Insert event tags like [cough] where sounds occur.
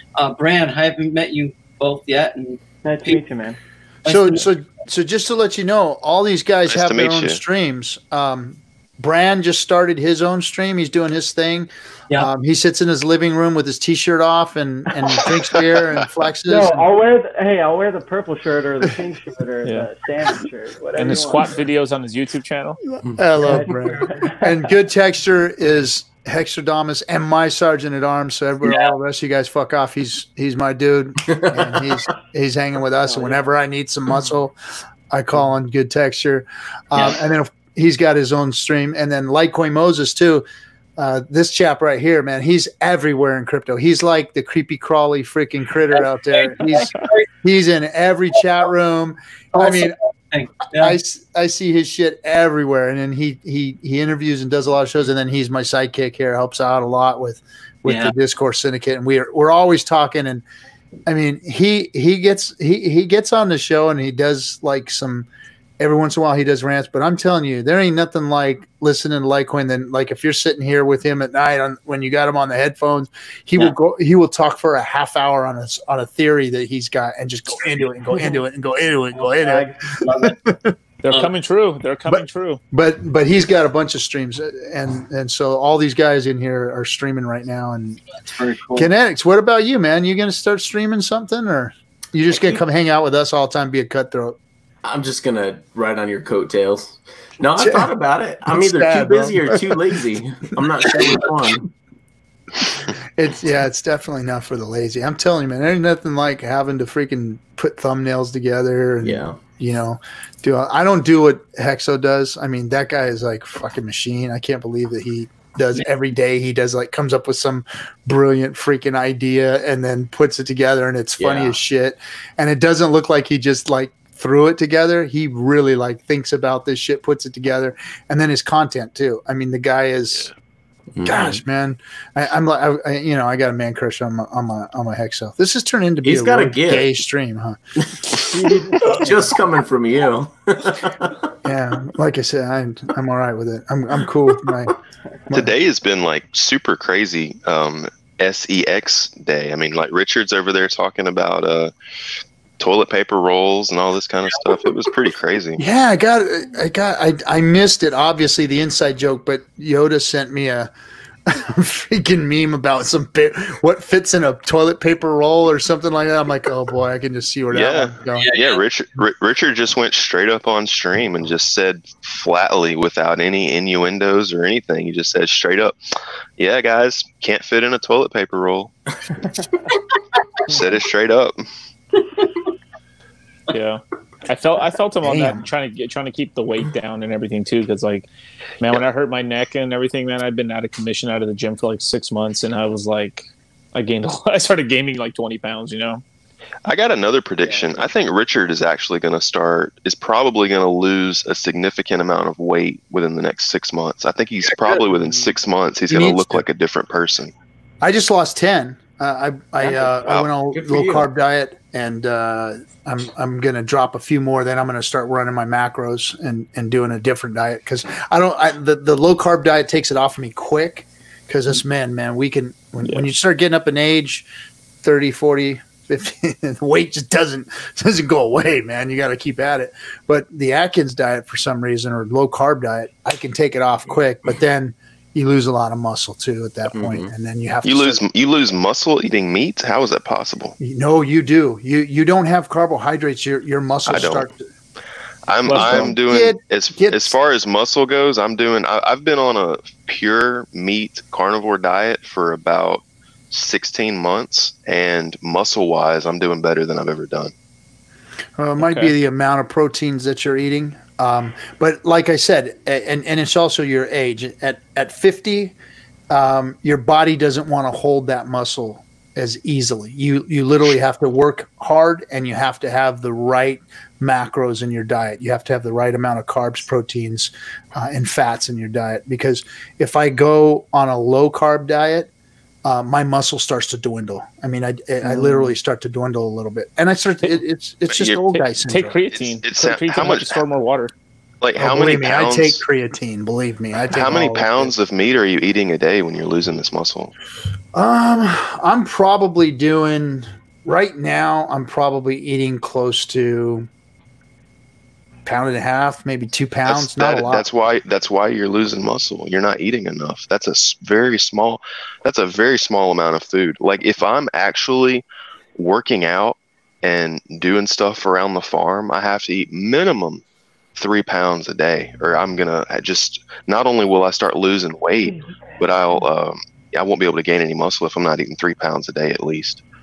uh, Bran. I haven't met you both yet, and Nice to meet you, man. nice so so so just to let you know, all these guys Nice have their own you. streams. Um, Bran just started his own stream. He's doing his thing. Yeah. Um, he sits in his living room with his t-shirt off and and [laughs] drinks beer and flexes. No, I'll wear. The, hey, I'll wear the purple shirt or the pink shirt or Yeah. the salmon shirt, whatever. And the squat want. videos on his YouTube channel. I love Bran. and good texture is Hexodamus and my sergeant at arms. So everybody, all the rest of you guys, fuck off. He's he's my dude, and he's he's hanging with us. And whenever I need some muscle, I call on good texture. Um, Yeah. And then if he's got his own stream, and then Litecoin Moses too. Uh, this chap right here, man, he's everywhere in crypto. He's like the creepy crawly freaking critter out there. He's he's in every chat room. I mean. I, I see his shit everywhere, and then he he he interviews and does a lot of shows, and then he's my sidekick here, helps out a lot with with Yeah. the Discourse Syndicate, and we're we're always talking, and I mean he he gets he he gets on the show and he does like some every once in a while he does rants, but I'm telling you, there ain't nothing like listening to Litecoin than like if you're sitting here with him at night on when you got him on the headphones, he will go he will talk for a half hour on a on a theory that he's got and just go into it and go into it and go into it and go into it. It. [laughs] They're coming true. They're coming true. but but he's got a bunch of streams and and so all these guys in here are streaming right now and cool. kinetics what about you man you gonna start streaming something or you just gonna come hang out with us all the time be a cutthroat I'm just gonna ride on your coattails. No, I thought about it. I'm It's either sad, too busy or too lazy. I'm not sure which [laughs] one. it's yeah it's definitely not for the lazy i'm telling you man there's nothing like having to freaking put thumbnails together and Yeah. you know do i don't do what hexo does i mean that guy is like fucking machine i can't believe that he does every day he does like comes up with some brilliant freaking idea and then puts it together and it's funny Yeah. as shit and it doesn't look like he just like threw it together he really like thinks about this shit puts it together and then his content too i mean the guy is Mhm. gosh man I, i'm like I, I, you know i got a man crush on my on my on my hexo this has turned into be He's a got a real gift. gay stream huh [laughs] [laughs] just coming from you. [laughs] yeah like i said i'm i'm all right with it i'm, I'm cool with my Today has been like super crazy. Um, SEX day. I mean, like Richard's over there talking about uh, toilet paper rolls and all this kind of stuff. It was pretty crazy. Yeah, I got I got I I missed it obviously the inside joke, but Yoda sent me a, [laughs] freaking meme about some pa- what fits in a toilet paper roll or something like that. I'm like, "Oh boy, I can just see where that Yeah. one's going." Yeah, Richard. R- Richard just went straight up on stream and just said flatly, without any innuendos or anything, he just said straight up, "Yeah, guys, can't fit in a toilet paper roll." [laughs] said it straight up. Yeah. I felt I felt him on Damn. that trying to get trying to keep the weight down and everything too. Because like, man, when I hurt my neck and everything, man, I'd been out of commission out of the gym for like six months, and I was like, I gained. a lot- [laughs] I started gaining like twenty pounds. You know. I got another prediction. I think Richard is actually going to start, is probably going to lose a significant amount of weight within the next six months. I think he's probably within six months, he's going to look like a different person. I just lost ten. Uh, I I, uh, I went on a low you. carb diet, and uh, I'm I'm gonna drop a few more. Then I'm gonna start running my macros and and doing a different diet because I don't. I, the the low carb diet takes it off of me quick because us men, man, we can when, when you start getting up in age, 30, 40, 50, [laughs] the weight just doesn't doesn't go away, man. You got to keep at it. But the Atkins diet, for some reason, or low carb diet, I can take it off quick, but then. You lose a lot of muscle too at that point, Mhm. and then you have You to lose start- you lose muscle eating meat? How is that possible? no, you do. You you don't have carbohydrates. Your your I muscles don't. start. To, I'm I'm doing get- as get- as far as muscle goes. I'm doing. I, I've been on a pure meat carnivore diet for about 16 months, and muscle wise, I'm doing better than I've ever done. Uh, it might Okay. be the amount of proteins that you're eating. Um, but like I said, and and it's also your age. At at 50, um, your body doesn't want to hold that muscle as easily. You you literally have to work hard, and you have to have the right macros in your diet. You have to have the right amount of carbs, proteins, uh, and fats in your diet. Because if I go on a low carb diet, uh, my muscle starts to dwindle. I mean, I, I literally start to dwindle a little bit, and I start. To, it, it's it's just You- old guy Take, syndrome. take creatine. It's- it's- creatine how much- you store more water. Like Oh, how many believe me, pounds? I take creatine. Believe me, I take how many all of pounds of meat are you eating a day when you're losing this muscle? Um, I'm probably doing right now. I'm probably eating close to pound and a half, maybe two pounds. That's, not that- a lot. that's why that's why you're losing muscle. You're not eating enough. That's a very small. That's a very small amount of food. Like if I'm actually working out and doing stuff around the farm, I have to eat minimum three pounds a day, or I'm gonna just. Not only will I start losing weight, but I'll. Um, I won't be able to gain any muscle if I'm not eating three pounds a day at least.